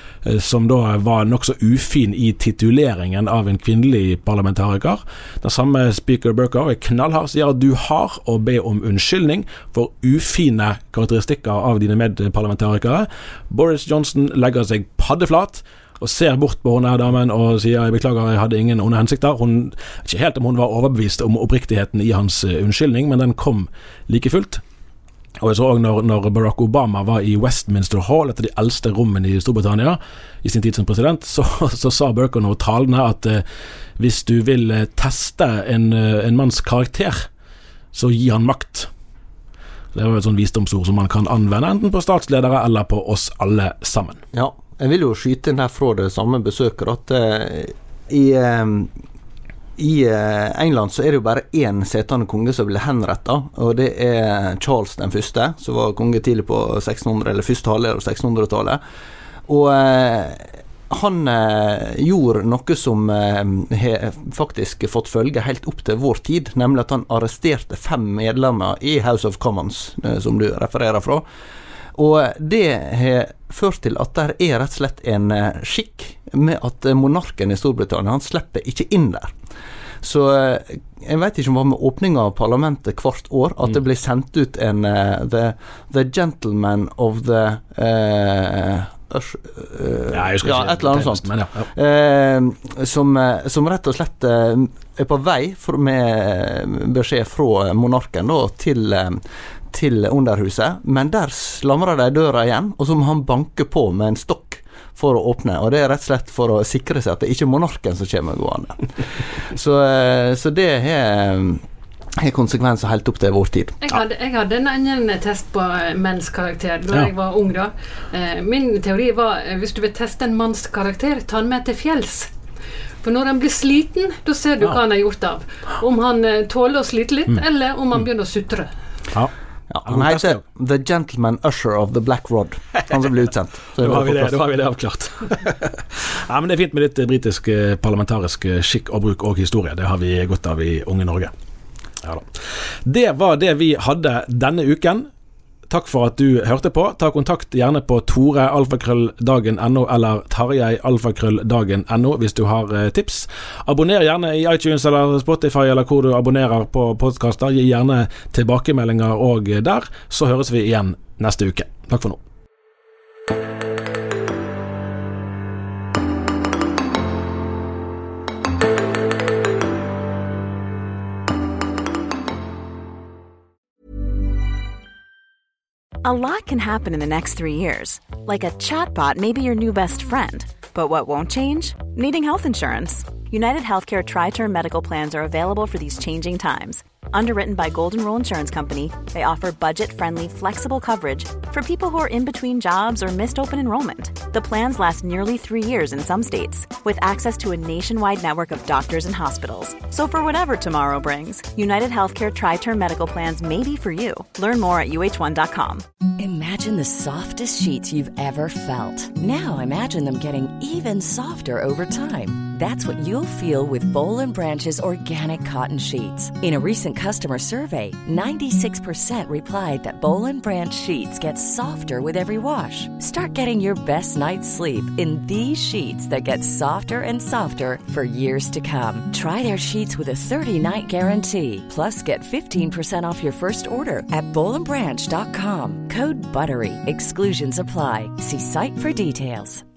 eh, som da var nokså ufin i tituleringen av en kvinnelig parlamentariker. Den samme speaker Burkow er knallhard, sier at du har å be om unnskyldning for ufine karakteristikker av dine medparlamentarikere. Boris Johnson legger seg paddeflat og ser bort på henne her damen og sier jeg beklager, jeg hadde ingen onde hensikter. Hun Ikke helt om hun var overbevist om oppriktigheten i hans eh, unnskyldning, men den kom like fullt. Og jeg så også når, når Barack Obama var i Westminster Hall, et av de eldste rommene i Storbritannia, i sin tid som president, så, så sa Burke noe talende at eh, hvis du vil eh, teste en, eh, en manns karakter, så gi han makt. Det var et sånn visdomsord som man kan anvende enten på statsledere eller på oss alle sammen. Ja, jeg vil jo skyte inn her fra det samme besøket at eh, i, eh, i eh, England så er det jo bare én setende konge som blir henretta, og det er Charles den første, som var konge tidlig på 1600, eller første halvdel av 1600-tallet. Og eh, han eh, gjorde noe som eh, har faktisk fått følge helt opp til vår tid, nemlig at han arresterte fem medlemmer i House of Commons, eh, som du refererer fra. Og det har ført til at der er rett og slett en eh, skikk med at eh, monarken i Storbritannia han slipper ikke inn der. Så eh, jeg vet ikke om det var med åpninga av parlamentet hvert år at det ble sendt ut en uh, the, the Gentleman of the uh, Ush, eh, Ja, ja, et eller annet sånt. Men ja, som, som rett og slett er på vei med beskjed fra monarken da, til, eh, til Underhuset. Men der slamrer de døra igjen, og så må han banke på med en stokk for å åpne. Og det er rett og slett for å sikre seg at det ikke er monarken som kommer gående. Så, eh, så det har har konsekvenser helt opp til vår tid. Jeg hadde, jeg hadde en annen test på eh, menns karakter da Ja. jeg var ung. da. Eh, min teori var eh, hvis du vil teste en manns karakter, ta den med til fjells. For når han blir sliten, da ser du Ja. hva han har gjort av. Om han eh, tåler å slite litt, eller om han begynner å sutre. ja. Ja, han heter The Gentleman Usher of the Black Rod, han som ble utsendt. Så Da har vi det, da har vi det avklart. ja, men Det er fint med litt eh, britisk eh, parlamentarisk skikk og bruk og historie. Det har vi godt av i unge Norge. Ja da. Det var det vi hadde denne uken. Takk for at du hørte på. Ta kontakt gjerne på torealfakrølldagen.no eller tarjeialfakrølldagen.no hvis du har eh, tips. Abonner gjerne i iTunes eller Spotify eller hvor du abonnerer på podkaster. Gi gjerne tilbakemeldinger òg der. Så høres vi igjen neste uke. Takk for nå. A lot can happen in the next three years. Like a chatbot may be your new best friend. But what won't change? Needing health insurance. United Healthcare Tri Term Medical Plans are available for these changing times. Underwritten by Golden Rule Insurance Company, they offer budget friendly, flexible coverage for people who are in between jobs or missed open enrollment. The plans last nearly three years in some states, with access to a nationwide network of doctors and hospitals. So, for whatever tomorrow brings, United Healthcare Tri Term Medical Plans may be for you. Learn more at uh1.com. Imagine the softest sheets you've ever felt. Now imagine them getting even softer over time. That's what you'll feel with Bowl and Branch's organic cotton sheets. In a recent customer survey, 96% replied that Bowl Branch sheets get softer with every wash. Start getting your best night's sleep in these sheets that get softer and softer for years to come. Try their sheets with a 30-night guarantee. Plus, get 15% off your first order at bowlandbranch.com. Code BUTTERY. Exclusions apply. See site for details.